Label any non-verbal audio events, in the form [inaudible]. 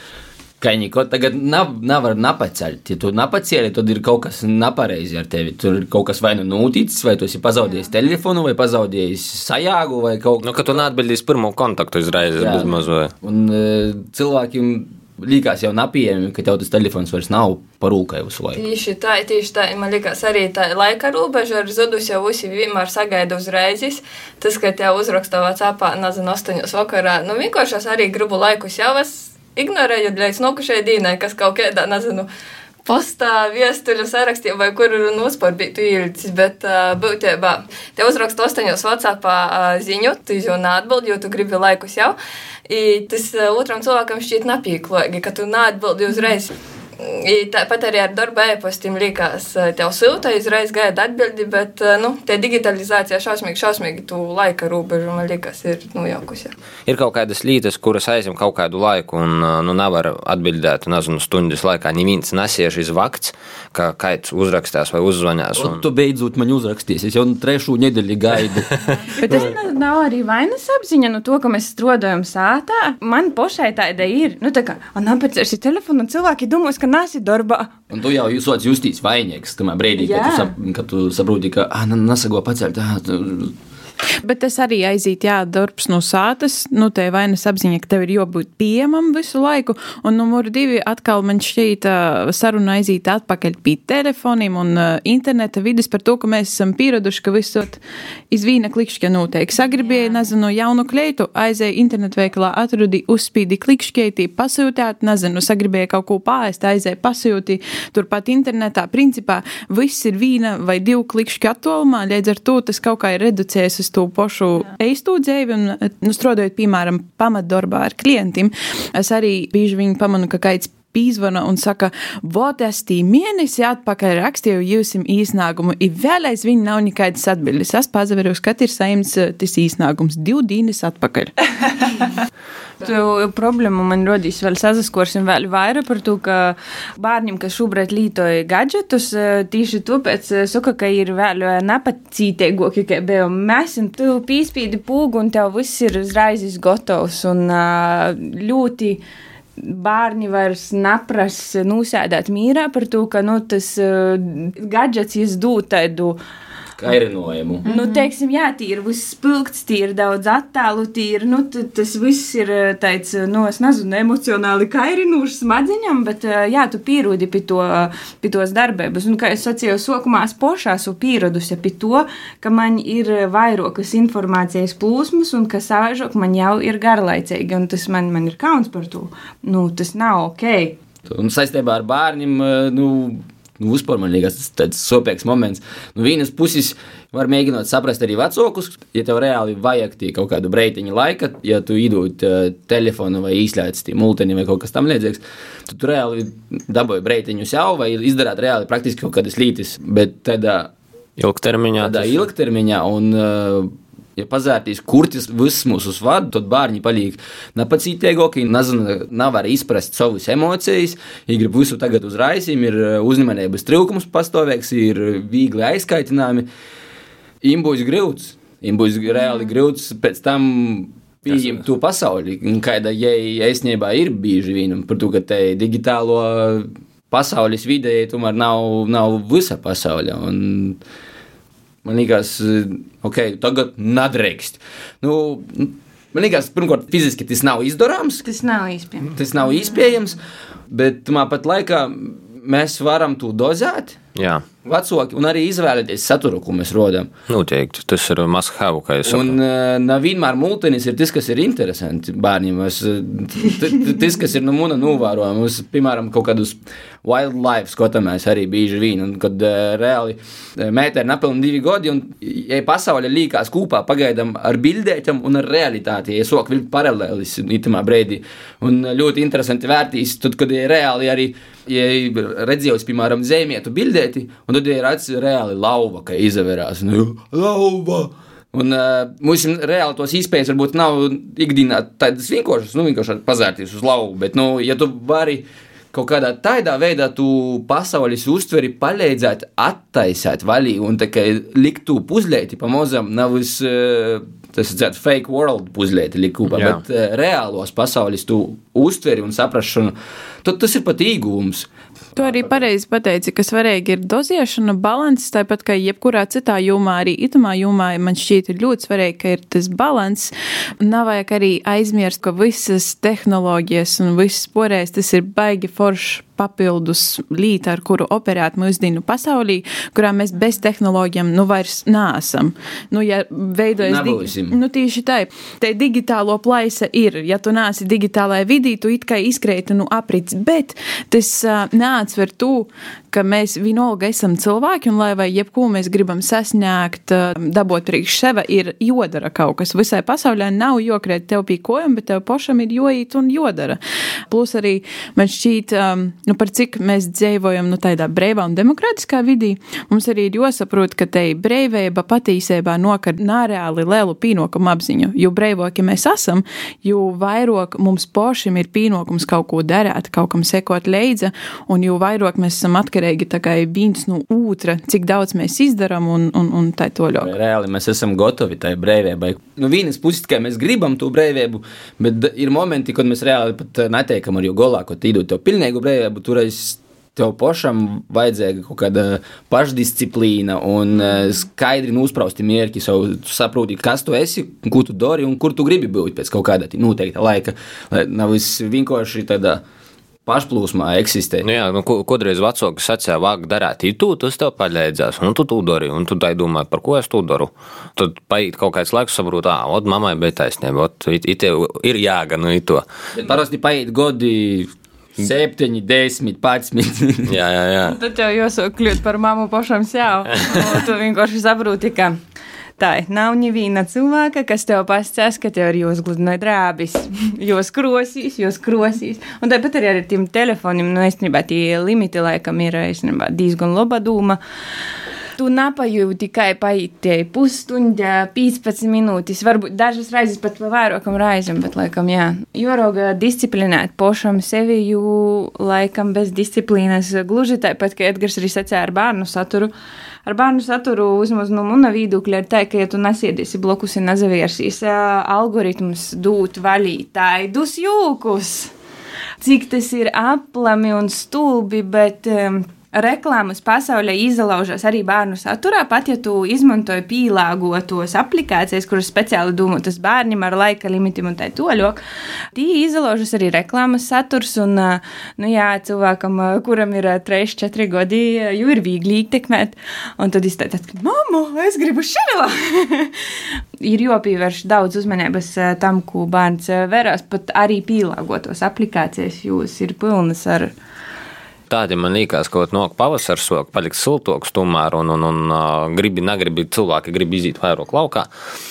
ka neko tagad nav, nevar napacelt. Ja tu napacēli, tad ir kaut kas nepareizi ar tevi. Tur ir kaut kas vai nu noticis, vai tu esi pazaudējis telefonu, vai pazaudējis sajāgu, vai kaut Nu, ka tu neatbildīsi pirmo kontaktu uzreiz, Jā. bez mazliet. Un uh, cilvēkiem liekas jau nepieejami, ka tev tas telefons vairs nav parūkai visu laiku. Tieši tā, tieši tā. Man liekas, arī tā laika robeža ir zudusi jau visi vienmēr sagaida uzreiz. Tas, ka tev uzraksta Vācijā, nezinu, 8 vakarā, nu vienkārši es arī gribu laikus jau es ignorēju līdz nokušai dienai, kas kaut kādā, nezinu. Postā, viestuļu sarakstā, vai kur ir nospērbītu īlicis, bet uh, būtībā te uzraksta astoņos WhatsApp uh, ziņu, tu jau neatbildi, jo tu gribi laikus jau. I tas uh, otram cilvēkam šķiet napīklīgi, ka tu neatbildi uzreiz. I Tāpat arī ar darba e-pastiem liekas, eh, tev silta, uzreiz gaida atbildi, bet eh, nu, tā digitalizācija šausmīgi, šausmīgi tu laika robežu, man liekas, ir nojaukusi. Ir kaut kādas lietas, kuras aizņem kaut kādu laiku, un nu, nevar atbildēt, nezinu, stundas laikā. Neviens nesiež iz vakts, ka kāds uzrakstās vai uzzvanās. Un Un... tu beidzot man uzrakstīsi, es jau trešo nedēļu gaidu. [laughs] Bet tas nav- nav arī vainas apziņa no to, ka mēs strādājam sātā. Man pašai tāda ir. Nu, tā kā man apgādājas telefonu, un cilvēki domās, ka nāsi darbā. Un tu jau jūtos justīts vainīgs tajā brīdī, kad tu, sap, kad tu saproti, ka ah, nesago pacelt. Ah, tu, Bet tas arī aiziet, jā, darbs no sātas, nu, te vainas apziņa, ka tev ir jābūt pieejamam visu laiku, un numur divi atkal man šķiet ā, saruna aiziet atpakaļ pie telefoniem un ā, interneta vidas par to, ka mēs esam pieraduši, ka visot iz vīna klikšķa noteikti. Sagribēja, nezinu, jaunu kleitu, aizēja internetu veikalā, atrudi uzspīdi klikšķētī, pasūtāt, nezinu, sagribēja kaut ko pāriest, aizēja pasūtī, turpat internetā. Principā viss ir vīna vai divu klikšķu attālumā, līdz ar to tas kaut kā ir reducējies uz to pašu eistu dzīvi, un, nu, strādājot, piemēram, pamatdarbā ar klientiem, es arī bieži vien pamanu, ka kāds pīzvana un saka, vot es tī mēnesi atpakaļ rakstīju jūsim īsnāgumu, i vēlreiz viņi nav nekādas atbildes. Es pazaveru, ka ir saimts tas īsnāgums divu dīnes atpakaļ. [laughs] Tu problēmu man rodīs vēl saskarsim vēl vairāk par to, ka bērniem, kas šobrīd lietoja gadgetus, tieši tāpēc saka, ka ir vēl nepacītīgāki, kā bija mēs, un tu pīspīdi pūgu, un tev viss ir uzreiz gatavs un ļoti bērni vairs neprasa nosēdēt mīrā par to, ka nu, tas uh, gadgets izdod tādu. Kairinojumu. Mm -hmm. Nu, teiksim, jā, tī ir viss spilgts, tī ir daudz attēlu, tī ir, nu, tas viss ir tāds, nu, es nezinu, emocionāli kairinošs smadzeņam, bet, jā, tu pierodi pie, to, pie tos darbības. Un, kā es sacīju, sokumā es pošā esmu pieradusi pie to, ka man ir vairākas informācijas plūsmas un ka savaižok man jau ir garlaicīgi, un tas man, man ir kauns par to. Nu, tas nav ok. Un saistībā ar bērniem, nu, nu, vispār man liekas, tas tāds sopīgs moments. No nu, vienas puses, var mēģināt saprast arī vecākus, ja tev reāli vajag tie kaut kādu breitiņu laika, ja tu iedod uh, telefonu vai izslēdz tie multeni vai kaut kas tam līdzīgs, tad tu reāli dabūji breitiņu sev vai izdarāt reāli praktiski kaut kādas lītis. Bet tādā ilgtermiņā, tādā ilgtermiņā un uh, Ja pazērtīs kurtis visus mūsu vadu, tad bērni paliek nepacītīgāki, nav arī izprast savas emocijas, viņi grib visu tagad uzraisīt, ir eh, uzmanības trūkums pastāvēks, ir viegli aizkaitināmi. Im būs grūts, im būs reāli grūts pēc tam pieņemt to pasauli, kāda jai īstenībā ir bieži vien, par to, ka te digitālo pasaules vidē tomēr nav, nav visa pasaule. Un, Man liekas, ok, tagad nedrīkst. Nu, man liekas, pirmkārt, fiziski tas nav izdarāms. Tas nav iespējams. Tas nav iespējams, bet tāpat laikā mēs varam to dozēt. Jā. Vecāki un arī izvēlēties saturu, ko mēs rodam. Noteikti, tas ir must-have, kā jūs sakāt. Un uh, nevienmēr multinis ir tas, kas ir interesanti bērniem. Tas, kas ir no mūna novērojama, mums, piemēram, kaut kādus wildlife skatāmies arī bieži vien, un kad uh, reāli meitē ir nepilni divi gadi, un ja pasaule līkās kopā pagaidām ar bildētām un ar realitāti, ja sok vilkt paralēlis itamā brēdī. Un ļoti interesanti vērtīs, tad, kad ir reāli arī, ja redzējus, piemēram, zēmietu bildēti, Un tad ir acis reāli lauva, ka izavērās. Nu, lauva! Un uh, mums reāli tos iespējas varbūt nav ikdienā tādas vienkāršas, nu, vienkārši pazērties uz lauvu. Bet, nu, ja tu vari kaut kādā tādā veidā tu pasaules uztveri palīdzēt attaisēt vaļī un tā kā likt tu puzlēti pamazam, uz, uh, tas ir fake world puzlēti kopā, bet uh, reālos pasaules tu uztveri un saprašanu, tad tas ir pat īgums. Tu arī pareizi pateici, ka svarīgi ir dozēšana, balanss, tāpat kā jebkurā citā jomā, arī itamā jomā man šķiet ir ļoti svarīgi, ka ir tas balanss. Nav vajag arī aizmirst, ka visas tehnoloģijas un viss porēs tas ir baigi foršs papildus līta, ar kuru operēt mūsdienu pasaulī, kurā mēs bez tehnoloģijām nu vairs nāsam. Nu, ja veidojas digi... nu, tieši tā, te digitālo plaisa ir. Ja tu nāsi digitālajā vidī, tu it kā izkreiti nu aprits, bet tas uh, neatsver tu, ka mēs vienalga esam cilvēki, un lai vai jebko mēs gribam sasniegt, dabūt priekš sevi, ir jodara kaut kas. Visai pasaulē nav jokrēt tev pie kojām, bet tev pašam ir joīt un jodara. Plus arī man šķiet, nu, par cik mēs dzīvojam nu, tādā brīvā un demokrātiskā vidī, mums arī ir jāsaprot, ka te brīvība patiesībā nokar nāreāli lielu pienākumu apziņu. Jo brīvāki mēs esam, jo vairāk mums pašiem ir pienākums kaut ko darīt, kaut kam sekot līdzi, un jo vairāk mēs esam atkarīgi atkarīgi viens no otra, cik daudz mēs izdarām un, un, un tā toļāk. Reāli mēs esam gatavi tai brīvībai. No nu, vienas puses, tikai mēs gribam to brīvību, bet ir momenti, kad mēs reāli pat neteikam ar jo golā, ko tīdu to pilnīgu brīvību, turēs tev pašam vajadzīga kaut kāda pašdisciplīna un uh, skaidri nosprausti mērķi. Tu saproti, kas tu esi, ko tu dari un kur tu gribi būt pēc kaut kāda noteikta laika. Lai nav viss vienkārši tādā pašplūsmā eksistē. Nu jā, nu, kodreiz vecāki sacīja, vāk darīt itu, tas tev paļēdzās, un tu to dari, un tu tai domā, par ko es to daru. Tad paiet kaut kāds laiks, saprot, ah, ot, mammai bija taisnība, ot, it, it ir jāga, nu, ito. Bet parasti paiet godi. Septiņi, desmit, padsmit. [laughs] jā, jā, jā. Tad jau jāsaka, kļūt par mammu pašam sev. [laughs] tu vienkārši saproti, ka Tā nav neviena cilvēka, kas tev pasakās, ka tev ir jāuzgludināja drābis, [laughs] jos krosīs, jos krosīs. Un tāpat arī ar tiem telefoniem, nu, īstenībā tie limiti laikam ir īstenībā diezgan laba doma. Tu napajūti tikai paitēji pusstunda, 15 minūtes, varbūt dažas reizes pat vairākam raizēm, bet laikam jā. Joroga disciplinēt pošam sevi, jo laikam bez disciplīnas gluži tāpat, ka Edgars arī sacīja ar bērnu saturu. Ar bērnu saturu vismaz no mana viedokļa ir tā, ka, ja tu nesēdīsi blokus un nezavērsīs, algoritms dūt vaļī taidus jūkus. Cik tas ir aplami un stulbi, bet um, reklāmas pasaulē izlaužas arī bērnu saturā. Pat ja tu izmantoji pielāgotos aplikācijas, kuras speciāli domātas bērniem ar laika limitiem un tā toļok, tie izlaužas arī reklāmas saturs. Un, nu, jā, cilvēkam, kuram ir 3, 4 gadi, jau ir viegli ietekmēt. Un tad izteikt, ka, mamma, es gribu šādu! [laughs] ir jāpievērš daudz uzmanības tam, ko bērns verās, pat arī pielāgotos aplikācijas, jūs ir pilnas ar viņu Tādi man liekas, ka no pavasara soka paliks siltoks, tomēr, un, un, un uh, gribi, negribi, cilvēki grib iziet vairāk laukā.